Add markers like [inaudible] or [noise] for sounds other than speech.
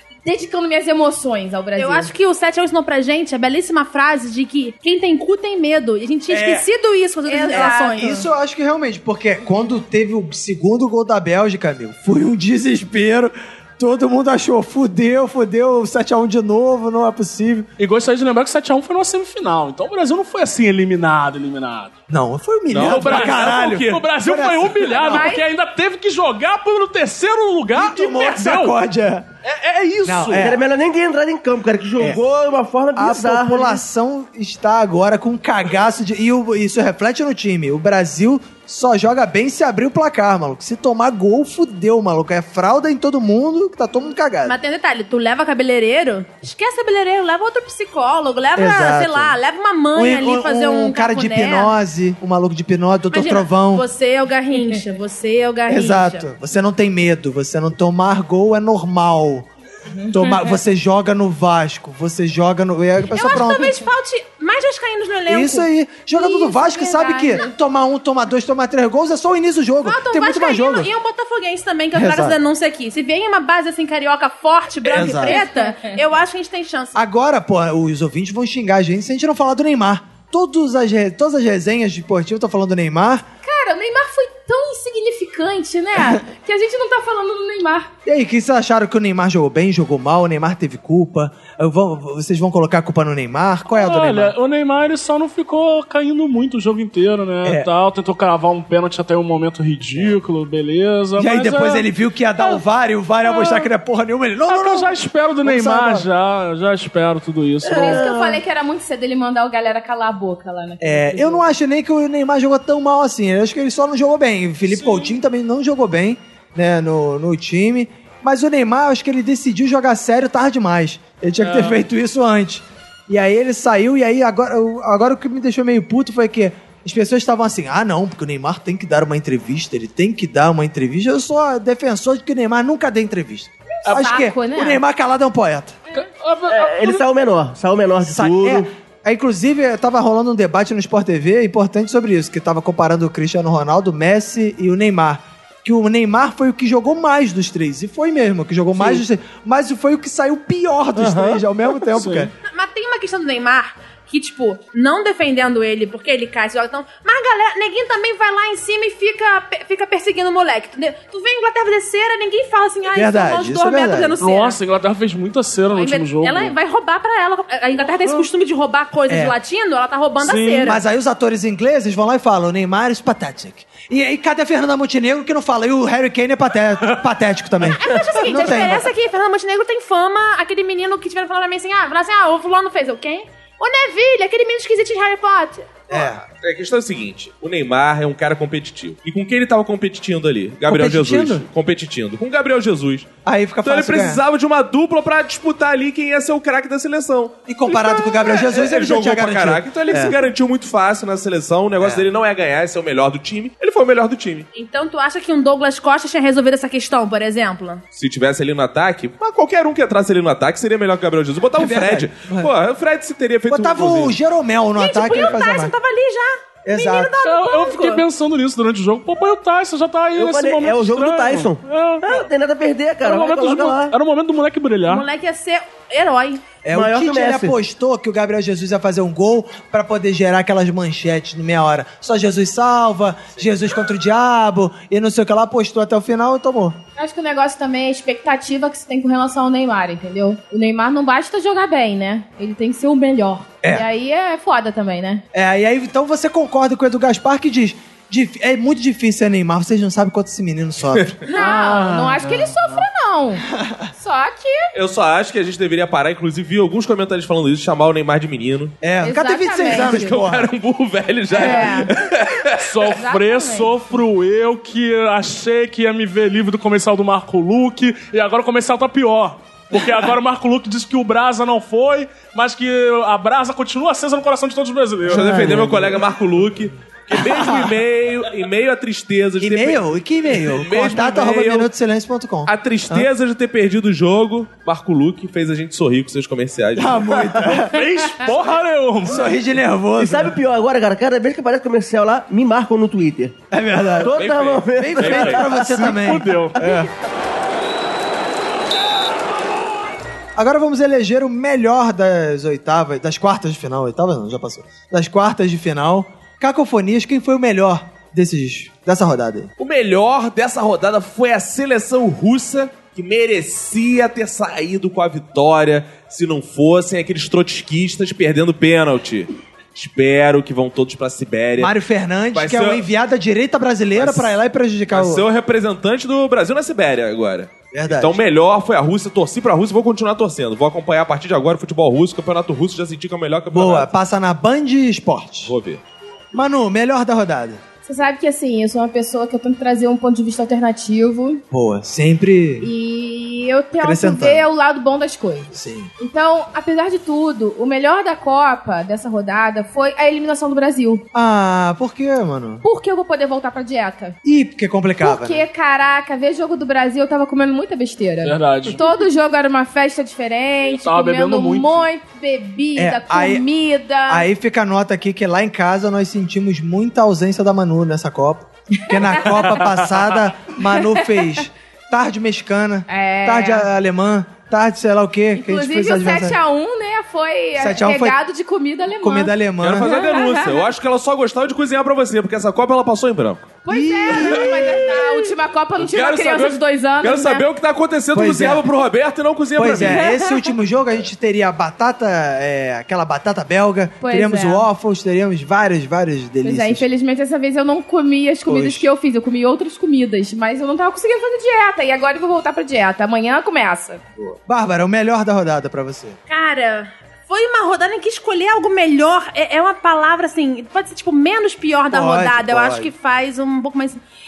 dedicando minhas emoções ao Brasil. Eu acho que o 7 anos ensinou pra gente a belíssima frase de que quem tem cu tem medo. E a gente tinha esquecido isso com as outras Exato. relações. É. Isso eu acho que realmente, porque quando teve o segundo gol da Bélgica, amigo, foi um [laughs] desespero. Todo mundo achou, fudeu, fudeu, 7x1 de novo, não é possível. E gostaria de lembrar que o 7x1 foi numa semifinal. Então o Brasil não foi assim eliminado, eliminado. Não, foi humilhado Não, o pra Brasil, caralho. assim. o Brasil [laughs] foi humilhado, Mas- porque ainda teve que jogar pro terceiro lugar e, Tomou um perdeu. sacode, é. É, é isso. Não, é. Era melhor ninguém entrar em campo, cara, que jogou de uma forma A né? bizarra. população está agora com um cagaço de. E o- isso reflete no time. O Brasil só joga bem se abrir o placar, maluco. Se tomar gol, fudeu, maluco. É fralda em todo mundo, que tá todo mundo cagado. Mas tem um detalhe, tu leva cabeleireiro, esquece cabeleireiro, leva outro psicólogo, leva, Exato. sei lá, leva uma mãe ali fazer um, cara de cafuné. hipnose, um maluco de hipnose, doutor Imagina, Trovão. Você é o [laughs] Garrincha, você é o Garrincha. Exato. Você não tem medo, você não tomar gol é normal. Tomar, você joga no Vasco, você joga no. E aí a Uhum. Eu pessoa, acho que pronto. talvez falte mais vascaínos no elenco. Isso aí. Jogador do Isso, Vasco sabe que verdade. tomar um, tomar dois, tomar três gols é só o início do jogo. Falta um Tem muito mais jogo. vascaíno e um botafoguense também, que eu trago Exato. essa denúncia aqui. Se vem uma base assim, carioca forte, branca Exato. e [laughs] preta, eu acho que a gente tem chance. Agora, pô, os ouvintes vão xingar a gente se a gente não falar do Neymar. Todas as, re- todas as resenhas de esportivo estão falando do Neymar. Cara, o Neymar foi tão insignificante, [laughs] né? que a gente não tá falando do Neymar. E aí, o que vocês acharam que o Neymar jogou bem, jogou mal, o Neymar teve culpa? Eu vou- vocês vão colocar a culpa no Neymar? Qual é a do Neymar? Olha, o Neymar ele só não ficou caindo muito o jogo inteiro, né? É. Tal, tentou cravar um pênalti até um momento ridículo, beleza. E aí mas depois é- ele viu que ia dar o VAR e o VAR ia mostrar que não é porra nenhuma. Ele, não, É não, o que eu não. já espero do Vamos Neymar, sair já. Já espero tudo isso. Por isso que eu falei que era muito cedo ele mandar o galera calar a boca lá né? na Ah. É, eu não acho nem que o Neymar jogou tão mal assim. Eu acho que ele só não jogou bem. O Felipe Coutinho também não jogou bem né, no, no time. Mas o Neymar, eu acho que ele decidiu jogar sério tarde demais. Ele tinha É. que ter feito isso antes. E aí ele saiu, e aí agora, o- agora o que me deixou meio puto foi que as pessoas estavam assim: ah, não, porque o Neymar tem que dar uma entrevista, ele tem que dar uma entrevista. Eu sou defensor de que o Neymar nunca dê entrevista. acho saco, que né? o Neymar calado é um poeta. É, ele saiu menor, saiu menor de Sa- tudo. é. Aí, inclusive, tava rolando um debate no Sport TV importante sobre isso, que tava comparando o Cristiano Ronaldo, o Messi e o Neymar. Que o Neymar foi o que jogou mais dos três. E foi mesmo, o que jogou mais dos três. Mas foi o que saiu pior dos três ao mesmo tempo, Sim. cara. Mas tem uma questão do Neymar que, tipo, não defendendo ele porque ele cai, se joga tão. Mas a galera, ninguém também vai lá em cima e fica, pe- fica perseguindo o moleque. Tu, de- tu vê a Inglaterra fazer cera, ninguém fala assim, ah, Verdade, isso é um isso é dos metros verdade. fazendo cera. Nossa, a Inglaterra fez muita cera no Ao último invés- jogo. Ela vai roubar pra ela. A Inglaterra tem esse costume de roubar coisas Uhum. É. de latino, ela tá roubando a cera. Mas aí os atores ingleses vão lá e falam, o Neymar é patético. E aí, cadê a Fernanda Montenegro que não fala? E o Harry Kane é paté- patético também. É Eu acho É, o seguinte, Não a tem, né? diferença é que Fernando Montenegro tem fama, aquele menino que tiveram falando pra mim assim, ah, falaram assim, ah, o fulano fez o quem? O Neville, aquele menino esquisito de Harry Potter. É. É, A questão é a seguinte: o Neymar é um cara competitivo. E com quem ele tava competindo ali? Gabriel Competitindo? Jesus. Competitindo. Com Gabriel Jesus. Aí fica Então ele fácil né? ganhar. precisava de uma dupla pra disputar ali quem ia ser o craque da seleção. E comparado Então, com o Gabriel é, Jesus, ele já jogou tinha pra garantido. caraca. Então ele É. se garantiu muito fácil na seleção. O negócio dele não é ganhar, é ser o melhor do time. Ele foi o melhor do time. Então tu acha que um Douglas Costa tinha resolvido essa questão, por exemplo? Se tivesse ali no ataque, mas qualquer um que entrasse ali no ataque seria melhor que o Gabriel Jesus. Botava É o Fred. verdade. Pô, o Fred se teria feito Botava um o golzinho. Jeromel no Gente, ataque. o ele Will fazia Tyson mais. tava ali já. Exato. Eu, eu Banco. fiquei pensando nisso durante o jogo. Pô, põe o Tyson, já tá aí Eu nesse falei, momento é o jogo do estranho. Tyson. É. Ah, não tem nada a perder, um cara. Era o, Vai, momento do, coloca lá. era o momento do moleque brilhar. O moleque ia ser herói. É, Maior o Tite que o ele Messi. apostou que o Gabriel Jesus ia fazer um gol pra poder gerar aquelas manchetes no meia hora. Só Jesus salva, Jesus contra o diabo e não sei o que lá. Apostou até o final e tomou. Eu Acho que o negócio também é a expectativa que você tem com relação ao Neymar, entendeu? O Neymar não basta jogar bem, né? Ele tem que ser o melhor. É. E aí é foda [laughs] também, né? É, e aí então você concorda com o Edu Gaspar que diz: "Dif- é muito difícil ser Neymar, vocês não sabem quanto esse menino sofre. Ah. [laughs] Não, Ah, não acho que ele sofra, [laughs] não. Só que. Eu só acho que a gente deveria parar, inclusive, vi alguns comentários falando isso, chamar o Neymar de menino. É, o cara tem 26 Exatamente. anos, Porque o porra. cara é um burro velho já. É. Sofrer, Exatamente. sofro eu que achei que ia me ver livre do comercial do Marco Luque e agora o comercial tá pior. Porque agora o Marco Luque disse que o Brasa não foi, mas que a Brasa continua acesa no coração de todos os brasileiros. É. Deixa eu defender meu colega Marco Luque. Porque mesmo e-mail, e-mail a tristeza de ter E-mail? E que e-mail? Mesmo Contato arroba e-mail. minutosilencio.com. A tristeza de ter perdido o jogo, Marco Luque fez a gente sorrir com seus comerciais. Ah, [laughs] muito. Fez porra nenhuma. Sorri de E nervoso. sabe o pior agora, cara? Cada vez que aparece comercial lá, me marcam no Twitter. É verdade. Toda Bem feito. momento. Bem feito pra você também. Fudeu. Agora vamos eleger o melhor das oitavas, das quartas de final. Oitavas não, já passou. Das quartas de final. Cacofonias, quem foi o melhor desses, dessa rodada aí? O melhor dessa rodada foi a seleção russa, que merecia ter saído com a vitória se não fossem aqueles trotskistas perdendo pênalti. Espero que vão todos pra Sibéria. Mário Fernandes, Vai que ser- é o enviado da direita brasileira Vai pra ir lá e prejudicar Vai o... ser o representante do Brasil na Sibéria agora. Verdade. Então, o melhor foi a Rússia. Torci pra Rússia e vou continuar torcendo. Vou acompanhar a partir de agora o futebol russo, o campeonato russo. Já senti que é o melhor campeonato. Boa, passa na Band Esporte. Vou ver. Manu, melhor da rodada. Você sabe que assim, eu sou uma pessoa que eu tento trazer um ponto de vista alternativo Boa, sempre... e eu tento Acrescentando. ver o lado bom das coisas. Sim. Então, apesar de tudo, o melhor da Copa dessa rodada foi a eliminação do Brasil. Ah, por quê, mano? Porque eu vou poder voltar pra dieta. Ih, porque complicava, né? Porque, caraca, ver jogo do Brasil, eu tava comendo muita besteira. Verdade. Todo jogo era uma festa diferente, Eu É. tava comendo bebendo muito. muito bebida, É, aí- comida. Aí fica a nota aqui que lá em casa nós sentimos muita ausência da Manu nessa Copa. Porque na Copa passada, Manu fez tarde mexicana, É. tarde a- alemã, tarde sei lá o quê. que a gente fez Inclusive, o adversário. 7x1, né, foi 7x1 foi- regado de comida alemã. Comida alemã. Quero fazer a denúncia. Eu acho que ela só gostava de cozinhar pra você, porque essa Copa ela passou em branco. Pois é, né? Mas na última Copa não tinha uma criança de dois anos. Quero né? saber o que tá acontecendo. Pois cozinhava é. pro Roberto e não cozinha Pois pra mim. é, esse último jogo a gente teria a batata, é, aquela batata belga, Pois teríamos é. waffles, teríamos várias, várias delícias. Pois é, infelizmente dessa vez eu não comi as comidas Poxa. que eu fiz, eu comi outras comidas, mas eu não tava conseguindo fazer dieta. E agora eu vou voltar pra dieta. Amanhã começa. Bárbara, o melhor da rodada pra você. Cara, foi uma rodada em que escolher algo melhor é, é uma palavra assim, pode ser tipo menos pior da Pode, rodada. Eu pode. acho que faz um pouco mais.